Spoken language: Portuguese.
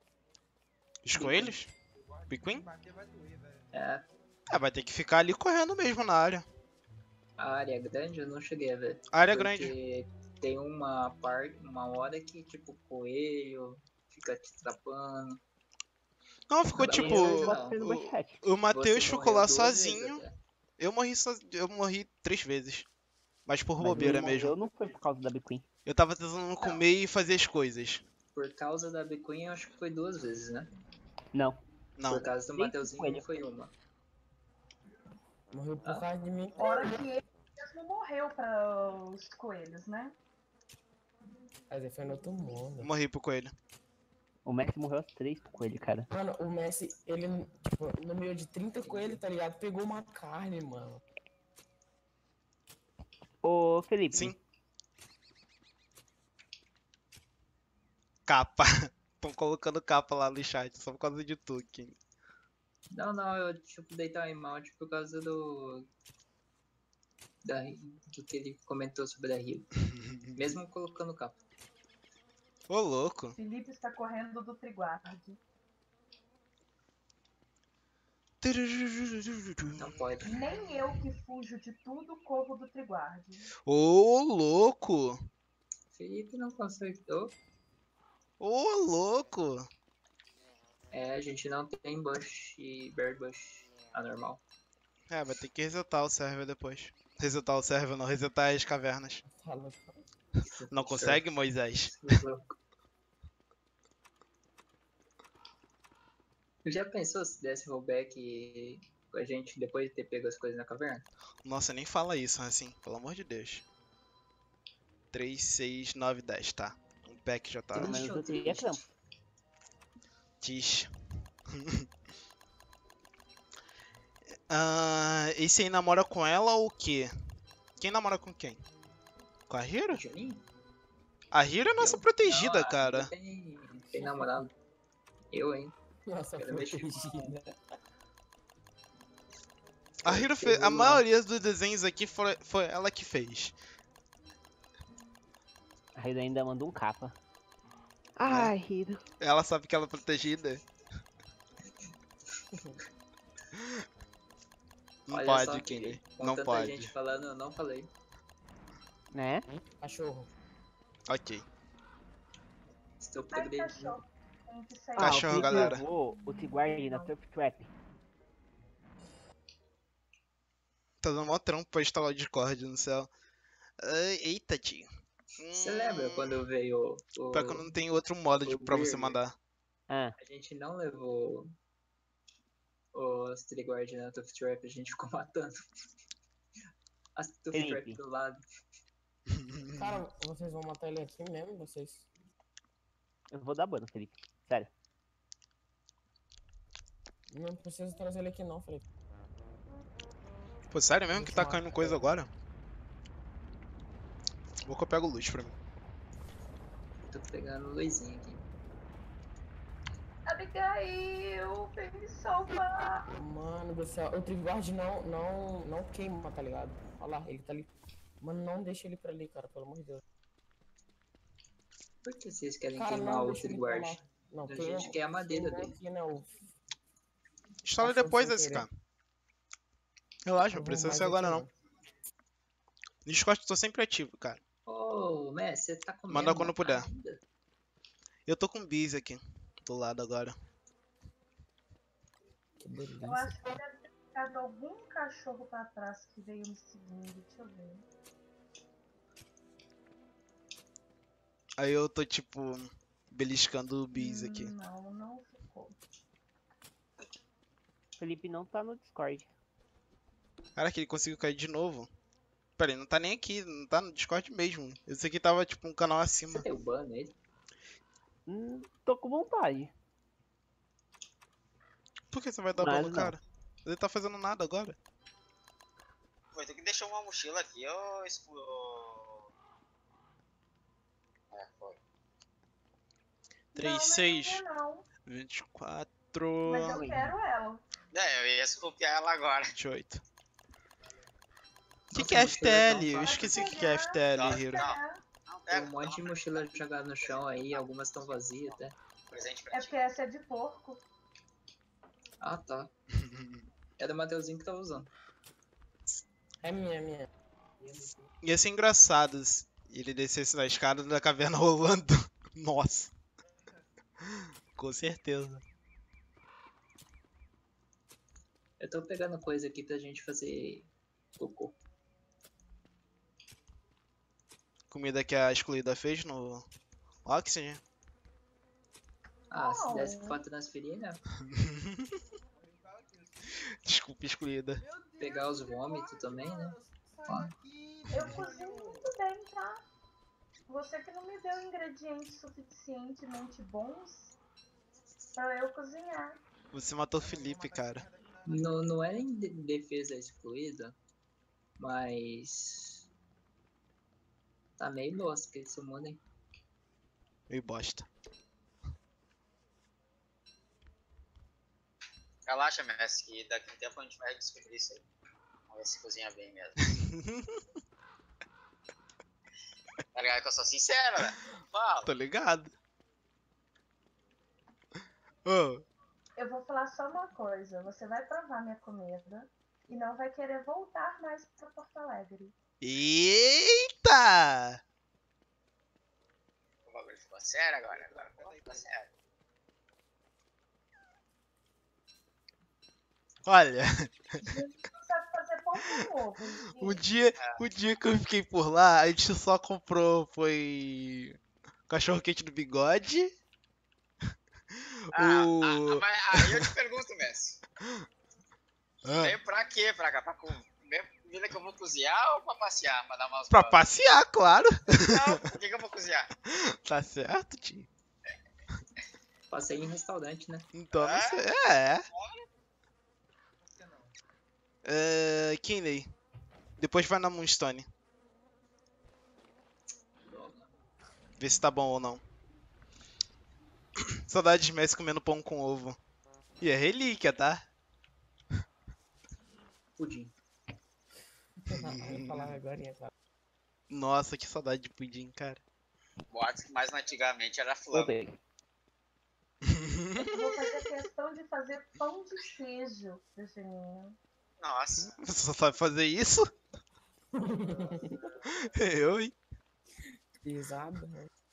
Os coelhos? Biquim? Bater vai doer, velho. É, Ah, vai ter que ficar ali correndo mesmo na área. a área é grande eu não cheguei a ver. A área é grande. Porque tem uma parte, uma hora que tipo coelho fica te atrapando. Não, ficou Não, tipo. eu- o- bochete. O Matheus ficou lá vezes sozinho. até. Eu morri so... eu morri três vezes. Mas por Mas bobeira mesmo. morreu não foi por causa da Biquin. Eu tava tentando comer e fazer as coisas. Por causa da Biquin, eu acho que foi duas vezes, né? Não. Não. Por causa do Mateuzinho coelho. foi uma. Morreu por Ah. causa de mim. Hora que ele mesmo morreu para os coelhos, né? Mas ele foi no outro mundo. Morri pro coelho. O Messi morreu às três com ele, cara. Mano, o Messi, ele, tipo, no meio de 30 coelhos, tá ligado? Pegou uma carne, mano. Ô, Felipe. Sim. Capa. Tão colocando capa lá no chat, só por causa de tu, Kim. Não, não, eu tipo dei time out por causa do. Da, do que ele comentou sobre a Rio. Mesmo colocando capa. Ô, louco. Felipe está correndo do Triguarde. Não pode. Nem eu que fujo de tudo corro do Triguarde. Ô, louco. Felipe não consertou. Ô, louco. É, a gente não tem bush e bear bush anormal. É, vai ter que resetar o server depois. Resetar o server, não, resetar as cavernas. Não consegue, Moisés? Já pensou se desse rollback com a gente depois de ter pego as coisas na caverna? Nossa, nem fala isso, assim, pelo amor de Deus. 3, 6, 9, 10, tá. Pack já tá. Pelo menos eu teria trampo. Tish. Ah, esse aí namora com ela ou o quê? Quem namora com quem? Com a Hiro? Juninho? A Hiro é nossa Eu? protegida, Não, cara. Tem, tem namorado. Eu, hein? Nossa, protegida. A Hiro fez. A maioria dos desenhos aqui foi, foi ela que fez. A Rita ainda mandou um capa. Ai, Rita. Ela sabe que ela é protegida. Não Olha pode, Kenny. Não tanta pode. gente falando, eu não falei. Né? Cachorro. Ok. Estou progredindo. cachorro. Ah, Cachorro, o galera. levou o Tiguard na Turf Trap. Tá dando mó trampo pra instalar o Discord no céu. Eita, tio. Você lembra quando veio o. Pior que eu não tenho outro modo de, pra você mandar. Ah, A gente não levou os Triguard na Tooth Trap, a gente ficou matando. As Tooth Trap do lado. Cara, vocês vão matar ele aqui mesmo, vocês? eu vou dar bano, Felipe. Sério. Não precisa trazer ele aqui não, Felipe. Pô, sério mesmo que tá caindo coisa agora? Vou que eu pego luz pra mim. Tô pegando luzinha aqui. Abigail, vem me salvar. Mano do céu, o Triguard não, não, não queima, tá ligado? Olha lá, ele tá ali. Mano, não deixa ele pra ali, cara, pelo amor de Deus. Por que vocês querem Cara, queimar não o Triguard? Não, A gente quer a madeira dele. aqui, né, Instala Passou depois SK. querer. Relaxa, não vou precisa ser agora não. Discord eu tô sempre ativo, cara. Ô, Messi, você tá comendo Manda quando puder. ainda? Eu tô com o Biz aqui, do lado agora. Que delícia. Eu acho que deve ter ficado algum cachorro pra trás que veio me seguindo. Deixa eu ver. Aí eu tô, tipo, beliscando o aqui. Hum, Não, não ficou. Felipe não tá no Discord. Caraca, ele conseguiu cair de novo. Pera aí, não tá nem aqui, não tá no Discord mesmo. Esse aqui tava, tipo, um canal acima. Você deu ban nele? Hum, tô com vontade. Por que você vai dar ban no cara? Ele tá fazendo nada agora. Foi tu que deixou uma mochila aqui, ô escu... ô- É, foi. 3, não, 6, Não, não, 24, mas eu quero ela. É, eu ia copiar ela agora. 28. O que, que é é FTL? Eu esqueci o que, que é FTL, Hiro. É, Tem um monte de mochila jogada no chão aí, algumas estão vazias até. é porque essa é de porco. Ah, tá. É do Mateuzinho que tava usando. É minha, é minha. Ia ser engraçado se ele descesse na escada da caverna rolando. Nossa. Com certeza. Eu tô pegando coisa aqui pra gente fazer cocô. Comida que a excluída fez no Oxygen. Ah, se desse pra transferir, né? Desculpa, excluída. Pegar os vômitos também, né? Ó. Eu cozinho muito bem, tá? Você que não me deu ingredientes suficientemente bons pra eu cozinhar. Você matou o Felipe, cara. Não, não é em de- defesa excluída, mas. Tá meio bosta que esse mundo, hein? Meio bosta. Relaxa, Messi, que daqui a um tempo a gente vai descobrir isso aí. Vamos ver se cozinha bem mesmo. tá ligado que eu sou sincero, né? Fala. Tô ligado. Ô, Eu vou falar só uma coisa. Você vai provar minha comida e não vai querer voltar mais pra Porto Alegre. Eita! O bagulho ficou sério agora. Agora o bagulho ficou sério. Olha, o dia, o dia que eu fiquei por lá, a gente só comprou foi cachorro quente do bigode. Ah, o ah, mas aí eu te pergunto, Messi. Ah, Veio pra quê? Pra cá? Pra comida que eu vou cozinhar ou pra passear? Pra dar umas pra passear, claro. Não, por que, que eu vou cozinhar? Tá certo, tio. Passei em restaurante, né? Então É? sei. É. É. Kinley. Depois vai na Moonstone. Ver se tá bom ou não. Saudade de Messi comendo pão com ovo. E é relíquia, tá? Pudim. Eu agora. Nossa, que saudade de pudim, cara. Boatos que mais antigamente era. Voltei. Eu vou fazer questão de fazer pão de queijo Juninho. Nossa. Você só sabe fazer isso? Eu, hein? Pesado, né?